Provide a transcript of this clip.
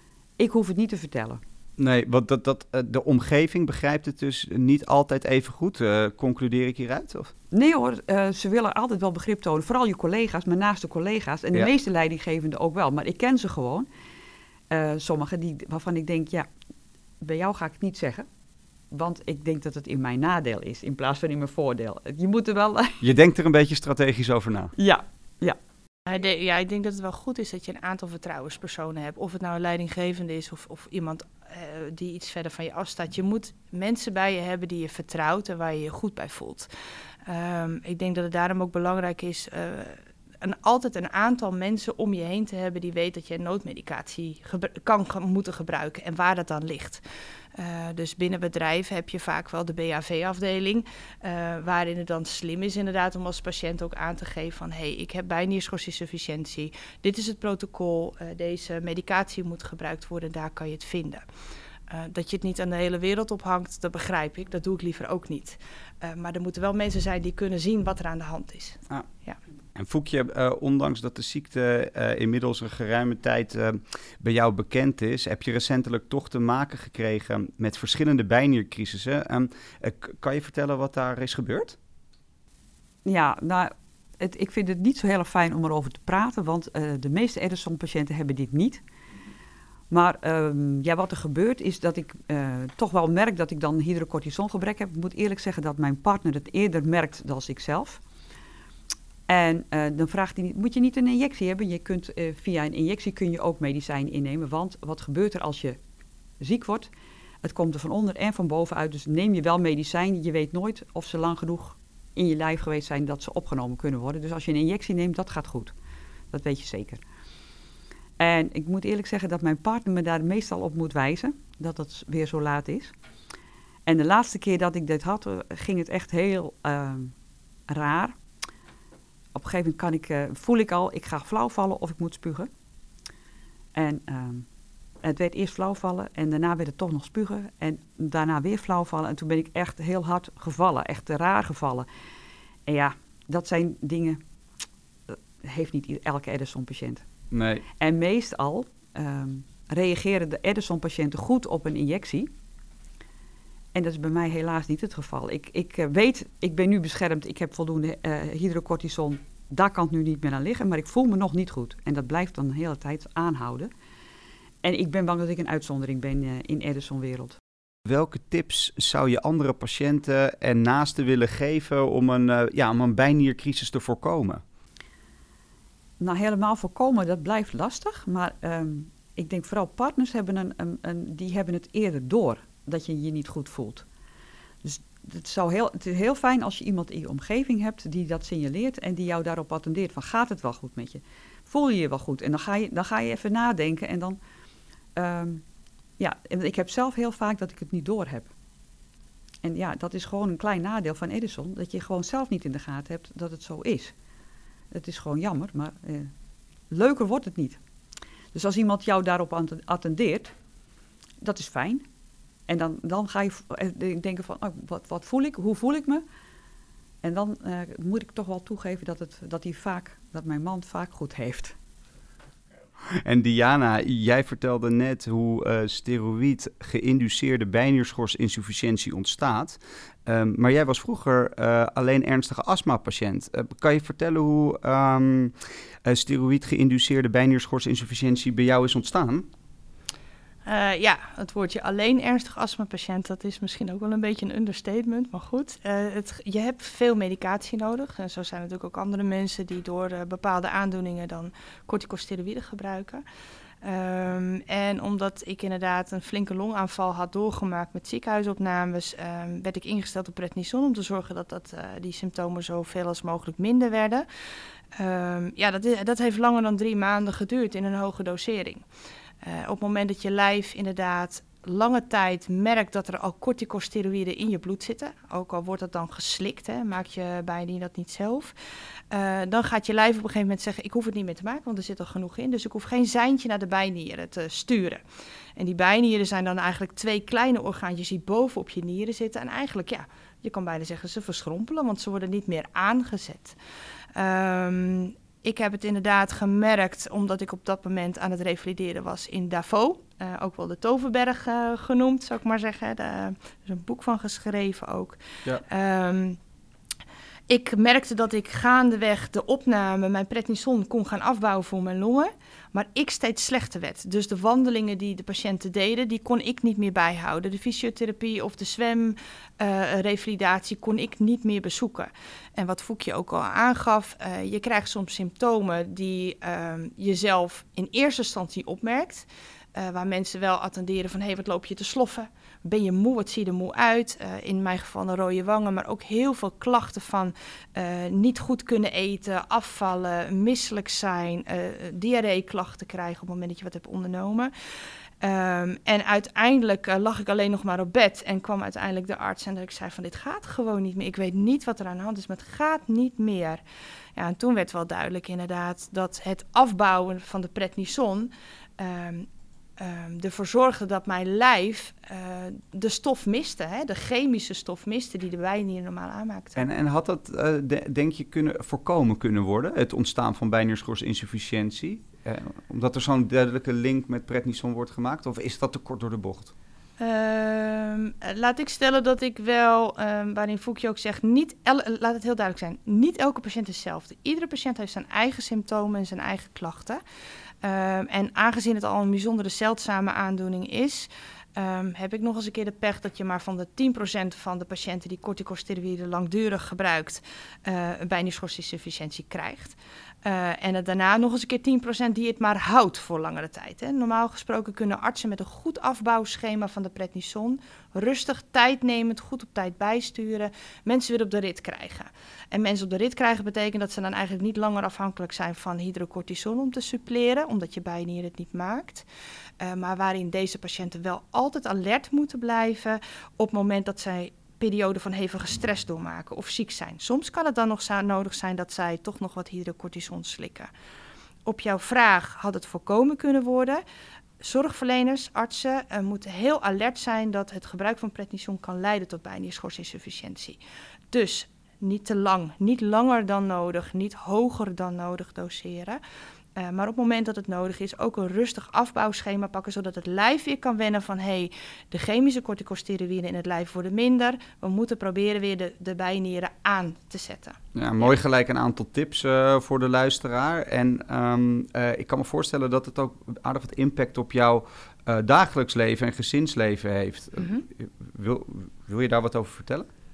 ik hoef het niet te vertellen. Nee, want dat, dat, de omgeving begrijpt het dus niet altijd even goed. Uh, concludeer ik hieruit? Of? Nee hoor, uh, ze willen altijd wel begrip tonen. Vooral je collega's, mijn naaste collega's. En de ja. meeste leidinggevenden ook wel. Maar ik ken ze gewoon. Uh, Sommigen die, waarvan ik denk, ja, bij jou ga ik het niet zeggen. Want ik denk dat het in mijn nadeel is, in plaats van in mijn voordeel. Je moet er wel... Je denkt er een beetje strategisch over na. Ja, ja. Ja, ik denk dat het wel goed is dat je een aantal vertrouwenspersonen hebt. Of het nou een leidinggevende is of, of iemand die iets verder van je afstaat. Je moet mensen bij je hebben die je vertrouwt en waar je je goed bij voelt. Ehm, ik denk dat het daarom ook belangrijk is een, altijd een aantal mensen om je heen te hebben die weet dat je noodmedicatie kan moeten gebruiken en waar dat dan ligt. Uh, dus binnen bedrijven heb je vaak wel de BHV-afdeling, uh, eh, waarin het dan slim is inderdaad om als patiënt ook aan te geven van hé, hey, ik heb bijnierschorsinsufficiëntie, dit is het protocol, uh, deze medicatie moet gebruikt worden, daar kan je het vinden. Uh, dat je het niet aan de hele wereld ophangt, dat begrijp ik. Dat doe ik liever ook niet. Uh, maar er moeten wel mensen zijn die kunnen zien wat er aan de hand is. Ah. Ja. En Foekje, uh, ondanks dat de ziekte inmiddels een geruime tijd bij jou bekend is, heb je recentelijk toch te maken gekregen met verschillende bijniercrisissen. Ehm, kan je vertellen wat daar is gebeurd? Ja, nou, het, ik vind het niet zo heel erg fijn om erover te praten, want de meeste Edison-patiënten hebben dit niet. Maar um, ja, wat er gebeurt is dat ik uh, toch wel merk dat ik dan hydrocortisongebrek heb. Ik moet eerlijk zeggen dat mijn partner het eerder merkt dan ik zelf. En uh, dan vraagt hij, moet je niet een injectie hebben? Je kunt, uh, via een injectie kun je ook medicijn innemen. Want wat gebeurt er als je ziek wordt? Het komt er van onder en van bovenuit. Dus neem je wel medicijn. Je weet nooit of ze lang genoeg in je lijf geweest zijn dat ze opgenomen kunnen worden. Dus als je een injectie neemt, dat gaat goed. Dat weet je zeker. En ik moet eerlijk zeggen dat mijn partner me daar meestal op moet wijzen, dat het weer zo laat is. En de laatste keer dat ik dit had, eh, ging het echt heel uh, raar. Op een gegeven moment kan ik, uh, voel ik al, ik ga flauw vallen of ik moet spugen. En uh, het werd eerst flauw vallen en daarna werd het toch nog spugen. En daarna weer flauw vallen. En toen ben ik echt heel hard gevallen, echt raar gevallen. En ja, dat zijn dingen, heeft niet elke Edison-patiënt. Nee. En meestal um, reageren de Edison-patiënten goed op een injectie. En dat is bij mij helaas niet het geval. Ik, ik uh, weet, ik ben nu beschermd, ik heb voldoende uh, hydrocortison. Daar kan het nu niet meer aan liggen, maar ik voel me nog niet goed. En dat blijft dan de hele tijd aanhouden. En ik ben bang dat ik een uitzondering ben uh, in Edison-wereld. Welke tips zou je andere patiënten en naasten willen geven om een, ja, om een bijniercrisis te voorkomen? Nou, helemaal voorkomen, dat blijft lastig. Maar um, ik denk vooral partners hebben, een, een, een, die hebben het eerder door dat je je niet goed voelt. Dus het, zou heel, het is heel fijn als je iemand in je omgeving hebt die dat signaleert en die jou daarop attendeert van gaat het wel goed met je? Voel je je wel goed? En dan ga je, dan ga je even nadenken en dan... Um, ja, ik heb zelf heel vaak dat ik het niet door heb. En ja, dat is gewoon een klein nadeel van Edison, dat je gewoon zelf niet in de gaten hebt dat het zo is. Het is gewoon jammer, maar eh, leuker wordt het niet. Dus als iemand jou daarop attendeert, dat is fijn. En dan, dan ga je eh, denken van, oh, wat, wat voel ik, hoe voel ik me? En dan uh, moet ik toch wel toegeven dat, het, dat, hij vaak, dat mijn man vaak goed heeft. En Diana, jij vertelde net hoe uh, steroïd geïnduceerde bijnierschorsinsufficiëntie ontstaat. Um, maar jij was vroeger uh, alleen ernstige astmapatiënt. Uh, kan je vertellen hoe um, steroïd geïnduceerde bijnierschorsinsufficiëntie bij jou is ontstaan? Uh, ja, het woordje alleen ernstig astmapatiënt, dat is misschien ook wel een beetje een understatement. Maar goed, uh, het, je hebt veel medicatie nodig. En zo zijn natuurlijk ook andere mensen die door uh, bepaalde aandoeningen dan corticosteroïden gebruiken. Um, en omdat ik inderdaad een flinke longaanval had doorgemaakt met ziekenhuisopnames, um, werd ik ingesteld op prednison om te zorgen dat, dat die symptomen zoveel als mogelijk minder werden. Um, ja, dat, dat heeft langer dan drie maanden geduurd in een hoge dosering. Uh, op het moment dat je lijf inderdaad lange tijd merkt dat er al corticosteroïden in je bloed zitten, ook al wordt dat dan geslikt, hè, maak je bijna dat niet zelf, uh, dan gaat je lijf op een gegeven moment zeggen, ik hoef het niet meer te maken, want er zit al genoeg in, dus ik hoef geen seintje naar de bijnieren te sturen. En die bijnieren zijn dan eigenlijk twee kleine orgaantjes die bovenop je nieren zitten en eigenlijk, ja, je kan bijna zeggen ze verschrompelen, want ze worden niet meer aangezet. Um, ik heb het inderdaad gemerkt omdat ik op dat moment aan het revalideren was in Davos. Uh, ook wel de Toverberg uh, genoemd, zou ik maar zeggen. er is een boek van geschreven ook. Ja. Um, ik merkte dat ik gaandeweg de opname mijn prednison kon gaan afbouwen voor mijn longen. Maar ik steeds slechter werd. Dus de wandelingen die de patiënten deden, die kon ik niet meer bijhouden. De fysiotherapie of de zwemrevalidatie uh, kon ik niet meer bezoeken. En wat Foekje ook al aangaf, uh, je krijgt soms symptomen die uh, je zelf in eerste instantie opmerkt. Uh, waar mensen wel attenderen van, hé, hey, wat loop je te sloffen? Ben je moe? Wat zie je er moe uit? Uh, in mijn geval een rode wangen, maar ook heel veel klachten van uh, niet goed kunnen eten, afvallen, misselijk zijn, diarree-klachten krijgen op het moment dat je wat hebt ondernomen. Um, en uiteindelijk lag ik alleen nog maar op bed en kwam uiteindelijk de arts en dat ik zei van dit gaat gewoon niet meer. Ik weet niet wat er aan de hand is, maar het gaat niet meer. Ja, en toen werd wel duidelijk inderdaad dat het afbouwen van de prednison um, um, ervoor zorgde dat mijn lijf uh, de stof miste, hè, de chemische stof miste die de wijn niet normaal aanmaakte. En, en had dat, uh, de, denk je, kunnen, voorkomen kunnen worden, het ontstaan van bijnierschorsinsufficiëntie? Uh, omdat er zo'n duidelijke link met prednison wordt gemaakt? Of is dat te kort door de bocht? Uh, laat ik stellen dat ik wel, um, waarin Foucault ook zegt, niet laat het heel duidelijk zijn, niet elke patiënt is hetzelfde. Iedere patiënt heeft zijn eigen symptomen en zijn eigen klachten. Um, en aangezien het al een bijzondere zeldzame aandoening is, um, heb ik nog eens een keer de pech dat je maar van de 10% van de patiënten die corticosteroïden langdurig gebruikt, uh, een krijgt. Uh, en daarna nog eens een keer 10% die het maar houdt voor langere tijd. Hè. Normaal gesproken kunnen artsen met een goed afbouwschema van de prednison rustig, tijdnemend, goed op tijd bijsturen, mensen weer op de rit krijgen. En mensen op de rit krijgen betekent dat ze dan eigenlijk niet langer afhankelijk zijn van hydrocortison om te suppleren, omdat je bijnier het niet maakt. Uh, maar waarin deze patiënten wel altijd alert moeten blijven op het moment dat zij periode van hevige stress doormaken of ziek zijn. Soms kan het dan nog nodig zijn dat zij toch nog wat hydrocortison slikken. Op jouw vraag had het voorkomen kunnen worden. Zorgverleners, artsen uh, moeten heel alert zijn dat het gebruik van prednison kan leiden tot bijnierschorsinsufficiëntie. Dus niet te lang, niet langer dan nodig, niet hoger dan nodig doseren. Uh, maar op het moment dat het nodig is, ook een rustig afbouwschema pakken, zodat het lijf weer kan wennen van hé, hey, de chemische corticosteroïden in het lijf worden minder. We moeten proberen weer de, de bijnieren aan te zetten. Ja, mooi gelijk een aantal tips uh, voor de luisteraar. En um, uh, ik kan me voorstellen dat het ook aardig wat impact op jouw dagelijks leven en gezinsleven heeft. Mm -hmm. wil, wil je daar wat over vertellen?